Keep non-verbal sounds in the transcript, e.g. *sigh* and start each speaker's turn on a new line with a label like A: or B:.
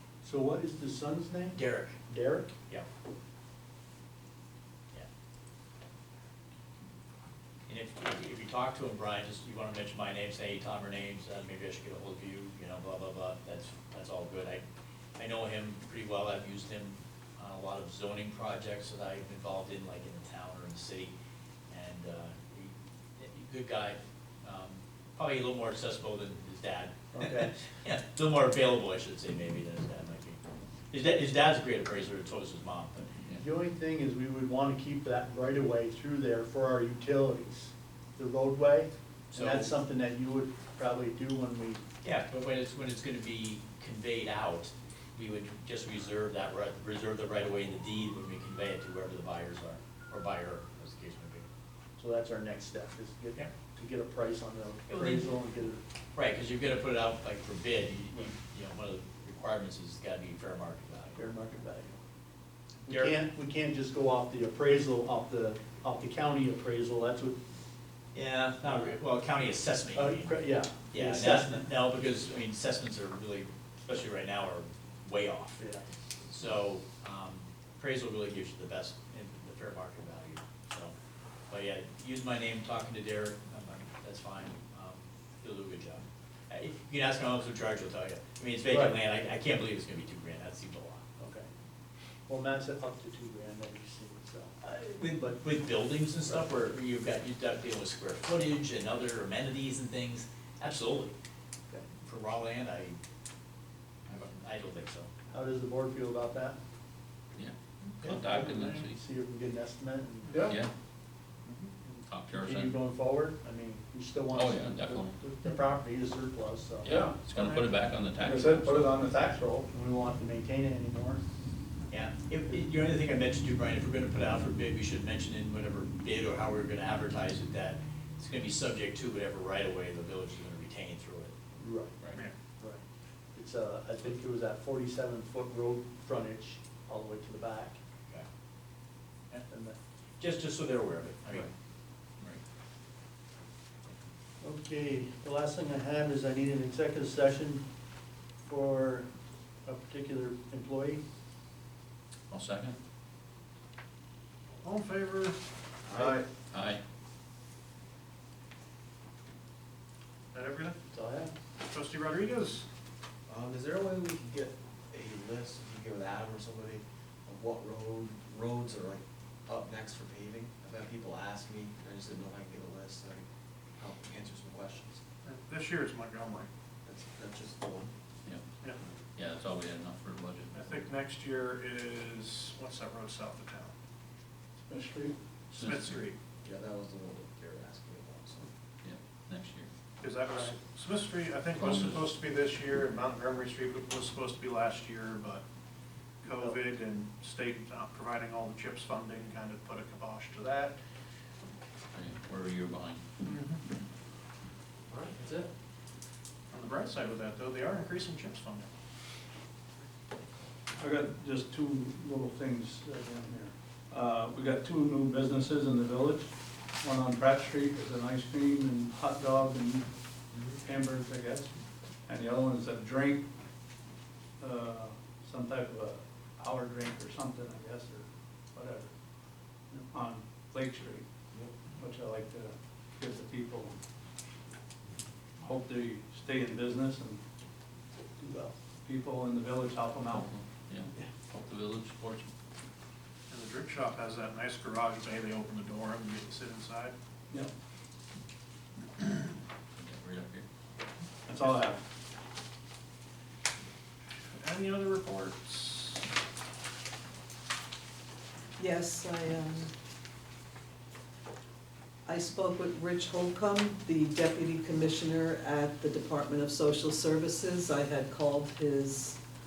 A: So what is the son's name?
B: Derek,
A: Derek?
B: yeah. Yeah. And if, if- if you talk to him, Brian, just, you wanna mention my name, say, hey, Tom, her name's, uh, maybe I should get ahold of you, you know, blah, blah, blah, that's, that's all good. I, I know him pretty well, I've used him on a lot of zoning projects that I've been involved in, like in the town or in the city. And, uh, he, he- good guy, um, probably a little more accessible than his dad. *laughs*
A: Okay.
B: Yeah, a little more available, I should say, maybe, than his dad might be. His dad, his dad's a great appraiser, so is his mom, but,
A: The only thing is we would want to keep that right of way through there for our utilities, the roadway.
B: So-
A: And that's something that you would probably do when we,
B: yeah, but when it's, when it's gonna be conveyed out, we would just reserve that right, reserve the right of way in the deed when we convey it to whoever the buyers are, or buyer, as the case may
A: so that's our next step, is to get,
B: Yeah.
A: to get a price on the
B: Well, then-
A: appraisal and get it.
B: be. Right, cause you're gonna put it out like for bid, you, you- you know, one of the requirements is it's gotta be fair market
A: fair
B: value.
A: market value. We
B: Derek?
A: can't, we can't just go off the appraisal, off the, off the county appraisal, that's what,
B: Yeah, not re well, county assessment. you
A: uh,
B: mean.
A: cra- yeah. the
B: Yeah,
A: assessment.
B: no, no, because, I mean, assessments are really, especially right now, are way off.
A: Yeah.
B: So, um, appraisal really gives you the best, in the fair market value, so. But yeah, use my name, talking to Derek, I'm like, that's fine, um, he'll do a good job. Uh, if You can ask my officer in charge, he'll tell you. I mean, it's vacant
A: Right.
B: land, I, I can't believe it's gonna be two grand, that seems a lot.
A: Okay. Well, Matt's at up to two grand that he's seen, so.
B: Uh, With, but with buildings and stuff, where you've got, you've got dealing with square footage and other amenities and things, absolutely.
A: Okay.
B: For raw land, I, I don't- I don't think so.
A: How does the board feel about that?
C: Yeah, contact him and see,
A: See if we can get an estimate and.
C: yeah, talk to our
A: Continue
C: son.
A: going forward, I mean, we still want.
C: Oh,
A: to-
C: yeah, definitely.
A: The the property is surplus, so.
C: Yeah, it's gonna put it back on the
A: Like I
C: tax.
A: said, put it on the tax roll, we won't have to maintain it anymore.
B: Yeah, if, if- the only thing I mentioned to you, Brian, if we're gonna put out for bid, we should mention in whatever bid or how we're gonna advertise it, that it's gonna be subject to whatever right of way the village is gonna retain through it.
A: Right,
D: Mm-hmm.
C: Right.
A: right. It's uh, I think it was that forty-seven foot road frontage all the way to the back.
B: Okay. Yeah,
A: And that-
B: Just, just so they're aware of it, I mean,
C: Right.
A: Okay, the last thing I have is I need an executive session for a particular employee.
C: I'll second.
A: All in favor?
D: Aye.
C: Aye.
D: That everything?
A: That's all I have.
D: Trustee Rodriguez?
E: Um, is there a way we could get a list, you can give it to Adam or somebody, of what road, roads are like up next for paving? I've had people ask me, I just didn't know if I could get a list, that could help answer some questions.
D: This year it's Montgomery.
E: That's, that's just the one.
C: Yeah,
D: Yeah.
C: yeah, that's all we had enough for the budget.
D: I think next year is, what's that road south of town?
A: Smith Street?
D: Smith Street.
E: Yeah, that was the one that they were asking me about, so.
C: Yeah, next year.
D: Because that was, Smith Street, I think was supposed to be this year, and Montgomery Street was supposed to be last year, but COVID and state not providing all the CHIPS funding kind of put a kibosh to that.
C: Yeah, Where are you behind?
D: Mm-hmm.
E: All right, that's it.
D: On the bright side of that, though, they are increasing CHIPS funding.
F: I got just two little things uh, down here. Uh, we got two new businesses in the village. One on Pratt Street is an ice cream and hot dog and hamburgers, I guess. And the other one is a drink, uh, some type of a hour drink or something, I guess, or whatever, on Lake Street, which I like to give the people. Hope they stay in business and
A: Do well.
F: people in the village help them out.
C: Yeah, hope the village supports them.
D: And the drink shop has that nice garage bay, they open the door and you get to sit inside.
F: Yep.
C: Yeah, right up here.
F: That's all I have.
D: Any other reports?
G: Yes, I, um, I spoke with Rich Holcomb, the deputy commissioner at the Department of Social Services. I had called his,